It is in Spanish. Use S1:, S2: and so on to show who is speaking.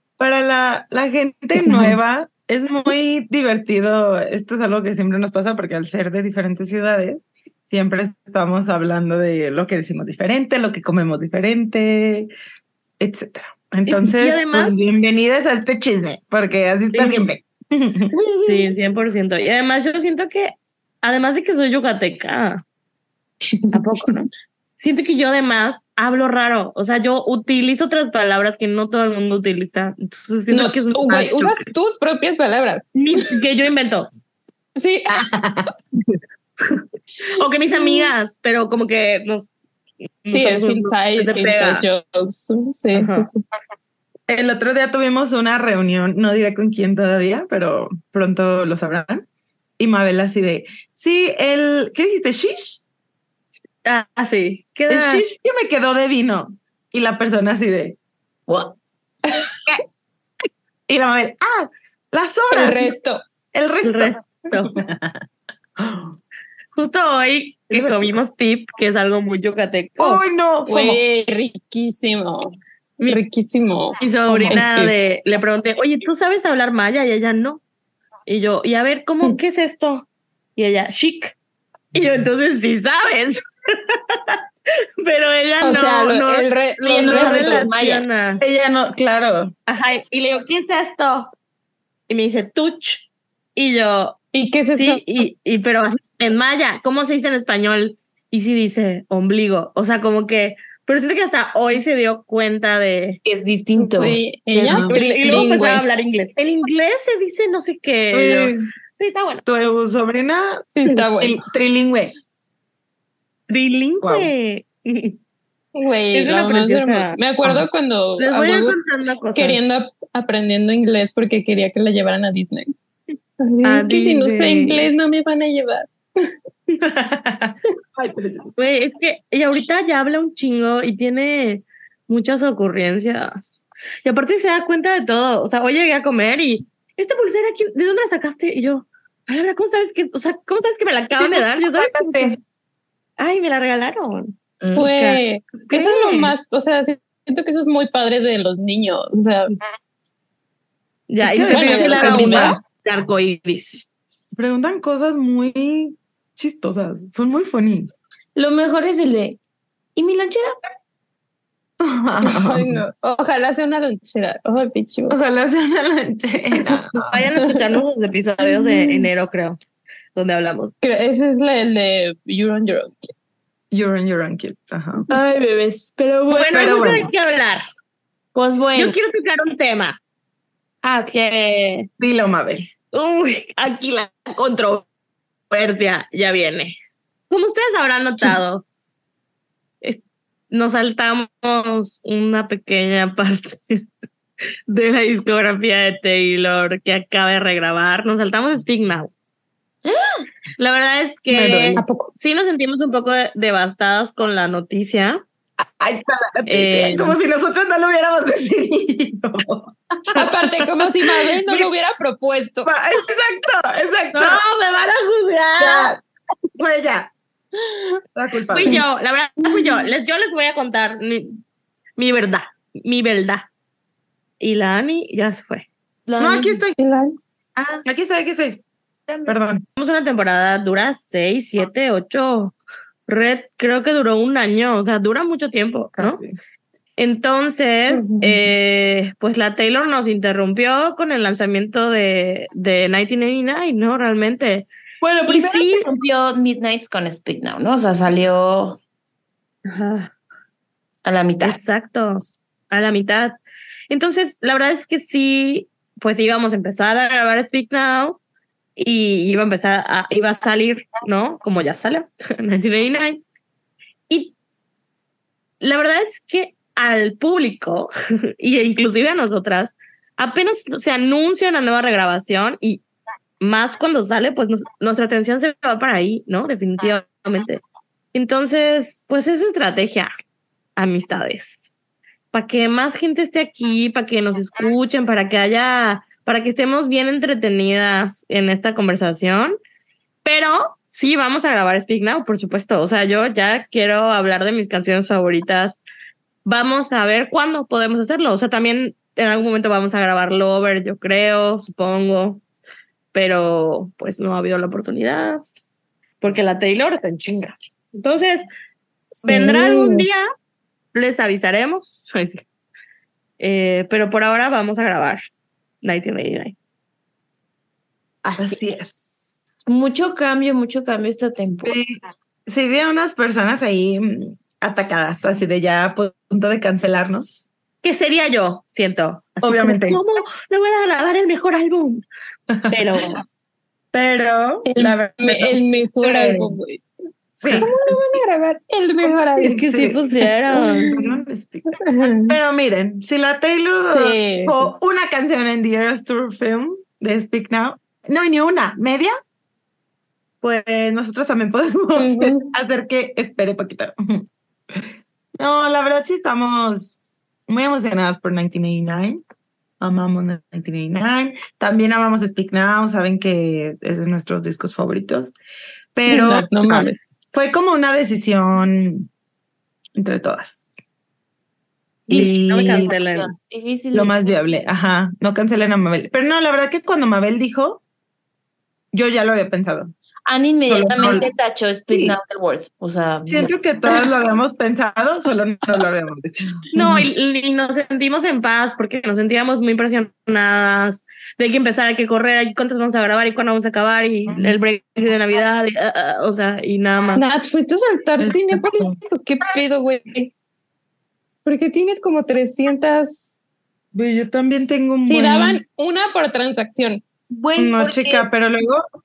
S1: Para la, la gente nueva es muy divertido. Esto es algo que siempre nos pasa porque al ser de diferentes ciudades, siempre estamos hablando de lo que decimos diferente, lo que comemos diferente, etcétera. Entonces,
S2: además-
S1: pues, bienvenidas a este chisme, porque así está
S2: Sí.
S1: siempre.
S2: Sí, 100%. Y además yo siento que, además de que soy yucateca, ¿a poco, no? Siento que yo además hablo raro. O sea, yo utilizo otras palabras que no todo el mundo utiliza. Entonces siento
S3: No,
S2: que es
S3: tú, usas tus propias palabras.
S2: que yo invento.
S3: Sí,
S2: O que mis amigas, pero como que nos...
S3: sí, es inside, inside jokes. Sí,
S2: Ajá.
S3: sí, sí.
S1: El otro día tuvimos una reunión, no diré con quién todavía, pero pronto lo sabrán. Y Mabel así de, sí, el, ¿qué dijiste? Shish.
S2: Ah, sí.
S1: El
S2: Queda...
S1: shish que me quedó de vino. Y la persona así de,
S4: What?
S1: y la Mabel, ah, las
S3: El
S1: obras.
S3: resto.
S1: El resto.
S2: El resto. Justo hoy que comimos pip, que es algo muy yucateco.
S1: Uy, no.
S3: Güey, riquísimo.
S2: Mi-
S3: Riquísimo.
S2: Mi sobrina de, le pregunté, oye, ¿tú sabes hablar maya? Y ella no. Y yo, y a ver, ¿cómo, qué es esto? Y ella, chic. Y yo, entonces sí sabes. Pero ella
S3: O
S2: no,
S3: sea, lo-
S2: no,
S3: el re-
S4: ella
S2: no
S4: los
S2: relaciona.
S1: Ella no, claro.
S2: Ajá, y le digo, ¿qué es esto? Y me dice, touch. Y yo,
S3: ¿Y qué es eso?
S2: sí, y, y pero en maya, ¿cómo se dice en español? Y sí dice ombligo. O sea, como que, pero siento que hasta hoy se dio cuenta de.
S4: Es distinto.
S3: Ella.
S2: Y luego empezaba a hablar inglés. En inglés se dice no sé qué. Sí, está bueno.
S1: tu sobrina
S3: Sí, Está bueno.
S1: trilingüe.
S2: Trilingüe.
S3: Güey,
S2: Es una preciosa.
S3: Me acuerdo
S1: Ajá.
S3: cuando
S2: Les voy a ir contando cosas.
S3: queriendo ap- aprendiendo inglés porque quería que la llevaran a Disney. Así
S2: A
S3: es que si no sé inglés no me van a llevar.
S1: Ay, pero-
S2: Güey, es que ella ahorita ya habla un chingo y tiene muchas ocurrencias. Y aparte se da cuenta de todo. O sea, hoy llegué a comer y esta pulsera, ¿quién- ¿de dónde la sacaste? Y yo, palabra, ¿cómo sabes que, o sea, cómo sabes que me la acaban de dar? Ya sabes, que, ay, me la regalaron.
S4: Mm.
S3: Güey, eso es lo más, o sea, siento que eso es muy padre de los niños. O sea,
S2: Ya,
S1: Es
S2: y
S3: bueno,
S2: pidió
S3: de
S2: que arcoíris.
S1: Preguntan cosas muy chistosas. Son muy funny.
S4: Lo mejor es el de. ¿Y mi lonchera?
S3: ay, no. Ojalá sea una lonchera.
S1: Ojalá sea una lonchera.
S2: Vayan a escuchar los episodios de enero, creo, donde hablamos.
S3: Creo- Ese es la- el de You're on Your Own.
S1: You're on your own kid. Ajá.
S4: Ay, bebés. Pero bueno.
S2: Bueno,
S1: pero
S2: hay
S1: bueno.
S2: de qué hablar.
S4: Pues bueno.
S2: Yo quiero tocar un tema.
S4: Ah,
S2: Que,
S1: Dilo, Mabel.
S2: uy, aquí la controversia ya viene. Como ustedes habrán notado, nos saltamos una pequeña parte de la discografía de Taylor que acaba de regrabar. Nos saltamos Speak Now. La verdad es que sí nos sentimos un poco de- devastadas con la noticia.
S1: Ahí está la noticia,
S2: Eh,
S1: como si nosotros no lo hubiéramos decidido.
S3: Aparte, como si Mabel no lo hubiera propuesto.
S1: Exacto, exacto.
S2: No, me van a juzgar.
S1: Fue ya. La culpa.
S2: Fui yo, la verdad fui yo. Les, yo les voy a contar mi, mi verdad, mi verdad. Y la Ani ya se fue.
S4: la-
S1: No, aquí estoy.
S2: Ah,
S1: Aquí estoy, aquí estoy. Perdón.
S2: tenemos una temporada, dura seis, siete, ocho. Red creo que duró un año, o sea, dura mucho tiempo, ¿no?
S1: Casi.
S2: Entonces, eh, pues la Taylor nos interrumpió con el lanzamiento de, de 1989, ¿no? Realmente.
S4: Bueno, primero
S2: sí-
S4: se rompió Midnights con Speak Now, ¿no? O sea, salió a la mitad.
S2: Exacto, a la mitad. Entonces, la verdad es que sí, pues íbamos a empezar a grabar Speak Now y iba a empezar a, iba a salir, ¿no? Como ya salió, 1989. Y la verdad es que al público, y inclusive a nosotras, apenas se anuncia una nueva regrabación y más cuando sale, pues nos- nuestra atención se va para ahí, ¿no? Definitivamente. Entonces, pues es estrategia, amistades. Para que más gente esté aquí, para que nos escuchen, para que haya, para que estemos bien entretenidas en esta conversación. Pero sí, vamos a grabar Speak Now, por supuesto. O sea, yo ya quiero hablar de mis canciones favoritas. Vamos a ver cuándo podemos hacerlo. O sea, también en algún momento vamos a grabar Lover, yo creo, supongo. Pero pues no ha habido la oportunidad. Porque la Taylor está en chinga. Entonces, vendrá algún día, les avisaremos. Sí. Eh, pero por ahora vamos a grabar 1989.
S4: Así,
S1: Así
S4: es. Mucho cambio, mucho cambio esta temporada.
S1: Sí, sí, vi a unas personas ahí mm, atacadas, así de ya a punto de cancelarnos.
S2: Que sería yo, siento. Así como,
S1: Obviamente.
S2: ¿Cómo no voy a grabar el mejor álbum? Pero
S1: Pero
S3: El,
S1: la verdad,
S3: me- el mejor álbum, güey.
S1: Sí.
S3: ¿Cómo no van a grabar el mejor álbum?
S2: es que sí,
S1: Sí.
S2: pusieron.
S1: Pero miren, si la Taylor
S3: Sí.
S1: o una canción en The Eras Tour Film de Speak Now, no, ni una, media, pues nosotros también podemos hacer que espere poquito. No, la verdad sí estamos muy emocionadas por 1989. Amamos 1989. También amamos Speak Now, saben que es de nuestros discos favoritos. Pero
S3: Exacto, no mames.
S1: Fue como una decisión entre todas.
S2: Y no me
S1: Y-
S2: cancelen.
S4: Difícil.
S1: lo más viable, ajá, no cancelen a Mabel. Pero no, la verdad que cuando Mabel dijo, Yo ya lo había pensado.
S4: Anne inmediatamente tachó Speak
S1: Sí.
S4: Now the Word. O sea,
S1: Siento que todos lo habíamos pensado, solo no lo habíamos hecho.
S2: No, y, y nos sentimos en paz porque nos sentíamos muy impresionadas de que empezar, hay que correr, y cuántos vamos a grabar y cuándo vamos a acabar y el break de Navidad, y, ah, ah, o sea, y nada más.
S3: Nat, fuiste a saltar
S1: Es
S3: cine por eso. ¿Qué pedo, güey? Porque tienes como 300.
S1: Pero Yo también tengo un
S3: Sí,
S1: buen-
S3: daban una por transacción.
S4: güey,
S1: No,
S4: porque
S1: chica, pero luego